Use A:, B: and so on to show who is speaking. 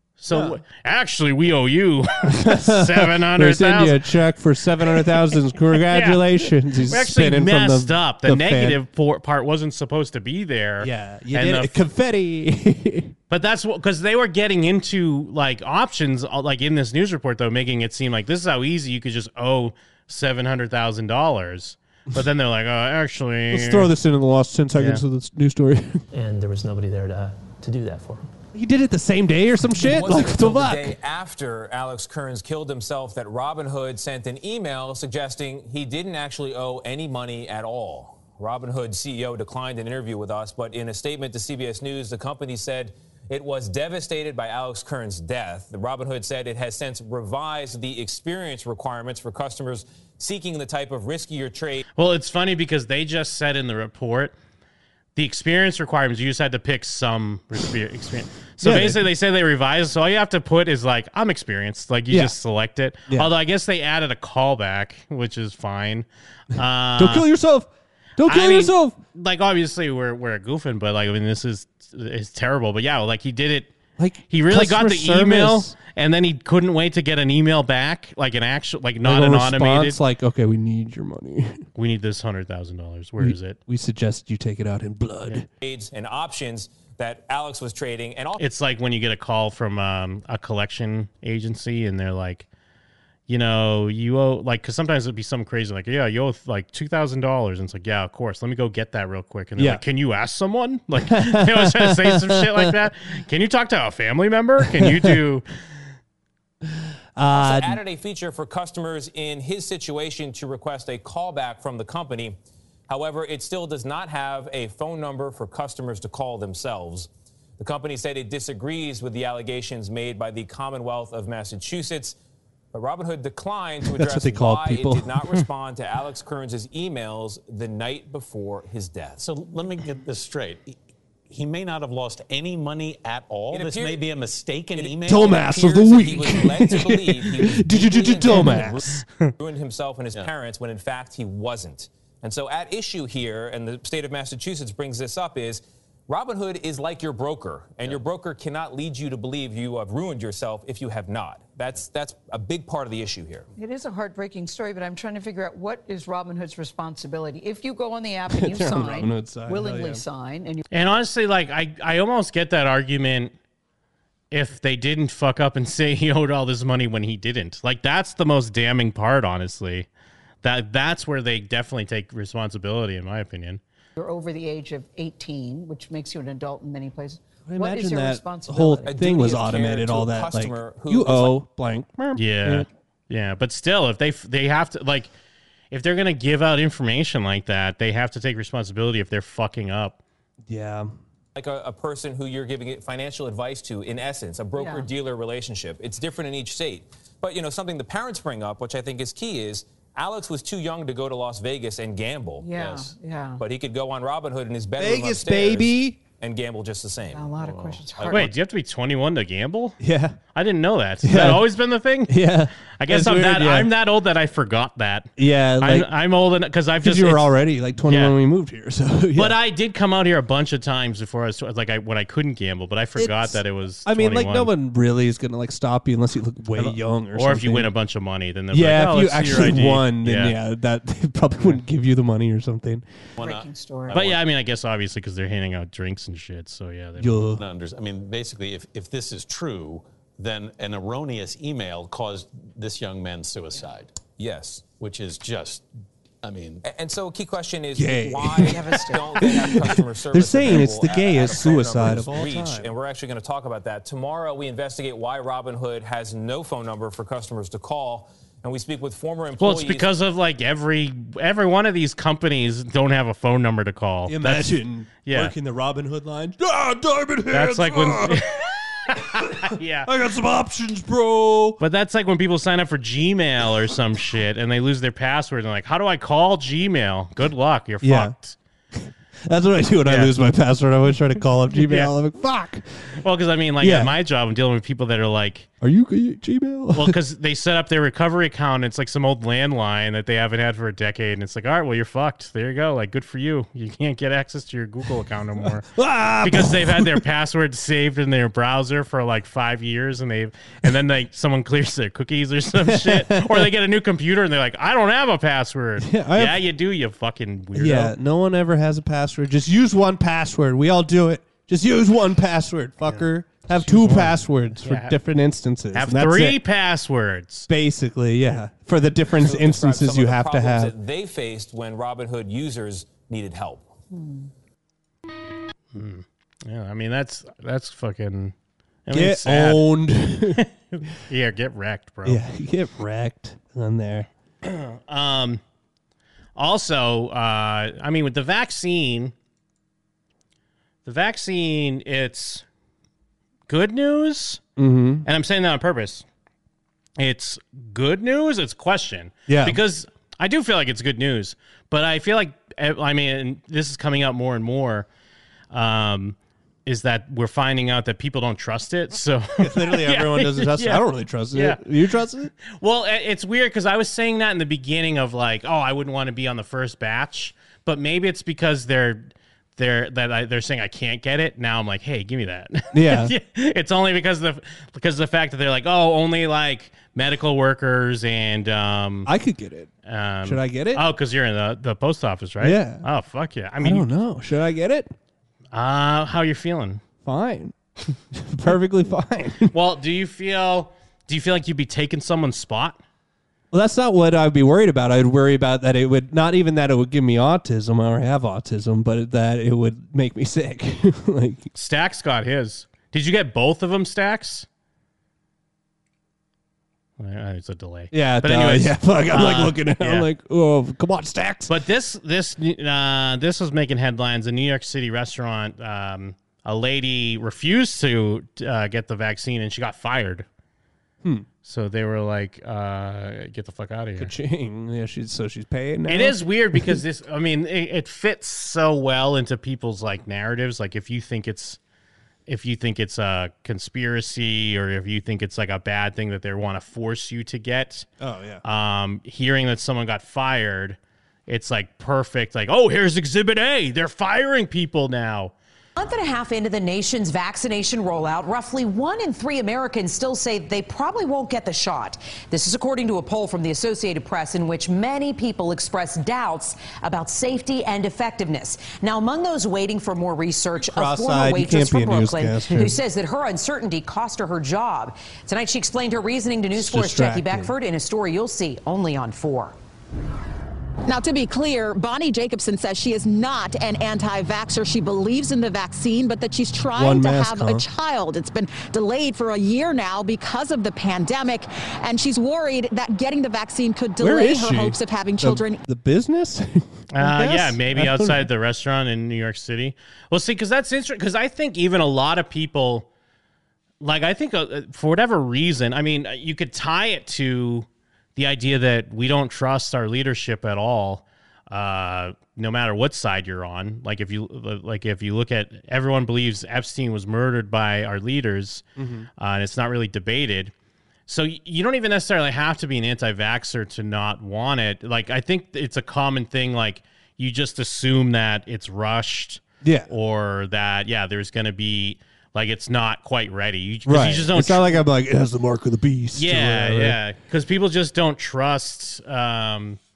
A: So
B: No.
A: actually, we owe you seven hundred
C: They send you a
A: thousand.
C: check for seven hundred thousand. Congratulations! He's
A: We actually
C: spinning from
A: messed
C: the,
A: up. The,
C: the fan.
A: negative por- part wasn't supposed to be there. Yeah,
C: You did it. confetti.
A: But that's what because they were getting into like options, uh, like in this news report though, making it seem like this is how easy you could just owe seven hundred thousand dollars. But then they're like, oh, actually,
C: Let's throw this into the last ten seconds
A: Yeah.
C: of this new story.
D: and there was nobody there to, to do that for him.
C: he did it the same day or some
B: it
C: shit.
B: wasn't
C: Like what
B: until
C: the
B: the
C: fuck?
B: day after Alex Kearns killed himself that Robin Hood sent an email suggesting he didn't actually owe any money at all. Robin Hood CEO declined an interview with us, but in a statement to CBS News, the company said it was devastated by Alex Kearns' death. The Robin Hood said it has since revised the experience requirements for customers seeking the type of riskier trade.
A: Well, it's funny because they just said in the report the experience requirements. You just had to pick some respe- experience. So
C: Yeah, they-
A: basically, they said they revised. So all you have to put is like, I'm experienced. Like you
C: Yeah.
A: just select it.
C: Yeah.
A: Although I guess they added a callback, which is fine. Uh,
C: Don't kill yourself. Don't kill
A: I mean,
C: yourself.
A: Like obviously we're we're goofing, but like I mean this is is terrible. But yeah, like he did it.
C: Like
A: he really got
C: customer
A: the email,
C: service.
A: and then he couldn't wait to get an email back, like an actual, like not
C: Like a
A: an
C: response,
A: automated.
C: Like okay, we need your money.
A: we need this hundred thousand dollars. Where
C: we,
A: is it?
C: We suggest you take it out in blood.
B: trades and options that Alex was trading and all
A: It's like when you get a call from um, a collection agency and they're like, you know, you owe like because sometimes it'd be some crazy like, yeah, you owe like two thousand dollars, and it's like, yeah, of course, let me go get that real quick. And they're
C: Yeah.
A: like, can you ask someone? Like they always try to say some shit like that. Can you talk to a family member? Can you do?
B: also
C: Uh,
B: added a feature for customers in his situation to request a callback from the company. However, it still does not have a phone number for customers to call themselves. The company said it disagrees with the allegations made by the Commonwealth of Massachusetts, but Robinhood declined to
C: That's what
B: address
C: they call
B: why
C: people.
B: it did not respond to Alex Kearns' emails the night before his death.
E: So let me get this straight. He- He may not have lost any money at all.
B: It
E: this
B: appear-
E: may be a mistaken email.
C: Dumbass of the
B: appears that he was led to believe he was
C: week.
B: deeply
C: Dumbass.
B: intent to ruin himself and his parents when in fact he wasn't. And so at issue here, and the state of Massachusetts brings this up, is Robinhood is like your broker, and your broker cannot lead you to believe you have ruined yourself if you have not. That's that's a big part of the issue here.
F: It is a heartbreaking story, but I'm trying to figure out what is Robin Hood's responsibility. If you go on the app and you
A: They're on Robin
F: sign,
A: Hood's side, hell
F: willingly
A: yeah.
F: sign, and you
A: And honestly, like I, I almost get that argument if they didn't fuck up and say he owed all this money when he didn't. Like that's the most damning part, honestly. That that's where they definitely take responsibility, in my opinion.
F: you're over the age of 18, which makes you an adult in many places,
C: I
F: what
C: imagine
F: is your
C: that whole
F: responsibility?
C: thing was automated. All that, like you owe blank.
A: Yeah.
C: Yeah.
A: yeah, But still, if they f- they have to like, if they're gonna give out information like that, they have to take responsibility if they're fucking up.
C: Yeah.
B: like a, a person who you're giving financial advice to, in essence, a broker dealer relationship. It's different in each state. But, you know, something the parents bring up, which I think is key, is Alex was too young to go to Las Vegas and gamble.
F: Yeah, Yes. yeah.
B: But he could go on Robinhood in his bedroom.
C: Vegas,
B: upstairs
C: baby.
B: and gamble just the same. Oh.
F: A lot of questions. Hard
A: Wait, do you have to be 21 to gamble?
C: Yeah.
A: I didn't know that. Has that
C: Yeah.
A: always been the thing?
C: Yeah.
A: I guess
C: It's
A: I'm
C: weird,
A: that
C: yeah.
A: I'm that old that I forgot that.
C: Yeah, like-
A: I'm, I'm old because I've
C: Because
A: just
C: you were
A: it's-
C: already like 21
A: Yeah.
C: when we moved here. So yeah.
A: But I did come out here a bunch of times before I was like I when I couldn't gamble, but I forgot
C: It's-
A: that it was.
C: I mean, like no
A: 21.
C: one really is gonna like stop you unless you look way young, or,
A: if you
C: something.
A: win a bunch of money, then they're
C: yeah,
A: like, oh,
C: if you
A: let's see your
C: actually
A: ID.
C: won, then yeah, that they probably wouldn't give you the money or something.
E: Why not?
F: Breaking story.
A: But yeah, I mean, I guess obviously because they're handing out drinks and shit. So yeah, they
C: Yeah.
E: Not under- I mean, basically, if, if this is true, then an erroneous email caused this young man's suicide.
B: Yes.
E: Which is just, I mean,
B: And so, a key question is
E: Gay.
B: why
E: Devastating.
B: don't they have customer service?
C: They're saying it's the
B: available at-
C: gayest
B: at a phone number
C: suicide
B: to
C: of all
B: reach?
C: time.
B: And we're actually going to talk about that tomorrow. We investigate why Robinhood has no phone number for customers to call, and we speak with former employees.
A: Well, it's because of like every every one of these companies don't have a phone number to call. That's-
C: Imagine
A: yeah,
C: working the Robin Hood line. Ah, diamond
A: That's
C: hands.
A: like when-
C: ah."
A: yeah,
C: I got some options, bro.
A: but that's like when people sign up for Gmail or some shit and they lose their password. And they're like, how do I call Gmail? Good luck, you're
C: Yeah.
A: fucked.
C: That's what I do when I
A: Yeah.
C: lose my password. I always try to call up Gmail.
A: Yeah.
C: I'm like, fuck.
A: Well, because I mean, like
C: Yeah.
A: at my job, I'm dealing with people that are like,
C: Are you g- Gmail?
A: well, because they set up their recovery account. And it's like some old landline that they haven't had for a decade, and it's like, all right, well, you're fucked. There you go. Like, good for you. You can't get access to your Google account no more
C: Ah,
A: because they've had their password saved in their browser for like five years, and they've and then like someone clears their cookies or some shit, or they get a new computer and they're like, I don't have a password. Yeah,
C: I have-
A: you do. You fucking weirdo.
C: Yeah, no one ever has a password. Just use one password. We all do it. Just use one password, fucker. Have two passwords
A: Yeah,
C: for
A: have-
C: different instances.
A: Have
C: and that's
A: three
C: it.
A: passwords.
C: Basically, yeah. For the different
B: to describe
C: instances
B: some
C: you
B: of the
C: have to
B: problems
C: have.
B: that they faced when Robinhood users needed help.
A: Yeah, I mean that's that's fucking. I mean,
C: Get
A: it's sad.
C: owned.
A: yeah, get wrecked, bro.
C: Yeah, get wrecked on there.
A: um, also, uh, I mean, with the vaccine, the vaccine, it's good news,
C: Mhm.
A: and I'm saying that on purpose. It's good news. It's question.
C: Yeah.
A: because I do feel like it's good news, but I feel like eh, I mean and this is coming up more and more. Um, is that we're finding out that people don't trust it? So
C: Literally
A: Yeah.
C: everyone doesn't trust it. I
A: Yeah.
C: don't really trust
A: Yeah.
C: it. You trust it?
A: Well, i- it's weird because I was saying that in the beginning of like, oh, I wouldn't want to be on the first batch, but maybe it's because they're they're that I, they're saying I can't get it. Now I'm like, hey, give me that.
C: Yeah.
A: it's only because of the because of the fact that they're like, oh, only like medical workers and um.
C: I could get it.
A: Um,
C: Should I get it?
A: Oh, because you're in the, the post office, right?
C: Yeah.
A: Oh, fuck yeah. I
C: I,
A: mean,
C: don't know. Oh, Should I get it?
A: Uh, how you feeling?
C: Fine. Perfectly fine.
A: well, do you feel do you feel like you'd be taking someone's spot?
C: Well, that's not what I'd be worried about. I'd worry about that it would not even that it would give me autism. I already have autism, but that it would make me sick. like,
A: Stacks got his. Did you get both of them, Stacks? Uh, It's a delay.
C: yeah,
A: but
C: duh,
A: anyways,
C: yeah. Fuck, I'm like
A: uh,
C: looking at.
A: yeah.
C: I'm like, oh, come on, stacks.
A: But this this uh, this was making headlines. A New York City restaurant, um, a lady refused to uh, get the vaccine, and she got fired.
C: Hmm.
A: So they were like, uh, "Get the fuck out of here."
C: Ka-ching. Yeah, she's so she's paying. Now.
A: It is weird because this, I mean, it, it fits so well into people's like narratives. Like if you think it's, if you think it's a conspiracy or if you think it's like a bad thing that they want to force you to get.
C: Oh, yeah.
A: Um, hearing that someone got fired, it's like perfect. Like, oh, here's Exhibit A. They're firing people now.
G: Month and a half into the nation's vaccination rollout, roughly one in three Americans still say they probably won't get the shot. This is according to a poll from the Associated Press in which many people expressed doubts about safety and effectiveness. Now, among those waiting for more research, a
C: Cross-eyed,
G: former
C: you
G: waitress
C: can't be
G: from
C: a
G: Brooklyn
C: newscaster.
G: who says that her uncertainty cost her her job. Tonight, she explained her reasoning to News It's 4's Jackie distracting. Beckford in a story you'll see only on 4.
H: Now, to be clear, Bonnie Jacobson says she is not an anti vaxxer. She believes in the vaccine, but that she's trying One to mask, have huh? a child. It's been delayed for a year now because of the pandemic, and she's worried that getting the vaccine could
C: Where
H: delay
C: is
H: her
C: she?
H: hopes of having
C: The-
H: children.
C: The, business. uh,
A: Uh, yeah, maybe outside the restaurant in New York City. Well, see, because that's interesting. Because I think even a lot of people, like, I think uh, for whatever reason, I mean, uh, you could tie it to the idea that we don't trust our leadership at all. uh, no matter what side you're on. Like if you uh, like if you look at everyone believes Epstein was murdered by our leaders,
I: Mhm.
A: uh, and it's not really debated. So y- you don't even necessarily have to be an anti-vaxxer to not want it. Like I think it's a common thing. Like you just assume that it's rushed,
C: Yeah.
A: or that yeah, there's going to be like it's not quite ready. You, 'cause
C: Right.
A: you just don't.
C: it's not like I'm like, it
A: yeah,
C: has the mark of the beast. or
A: yeah,
C: whatever.
A: because people just don't trust. Um,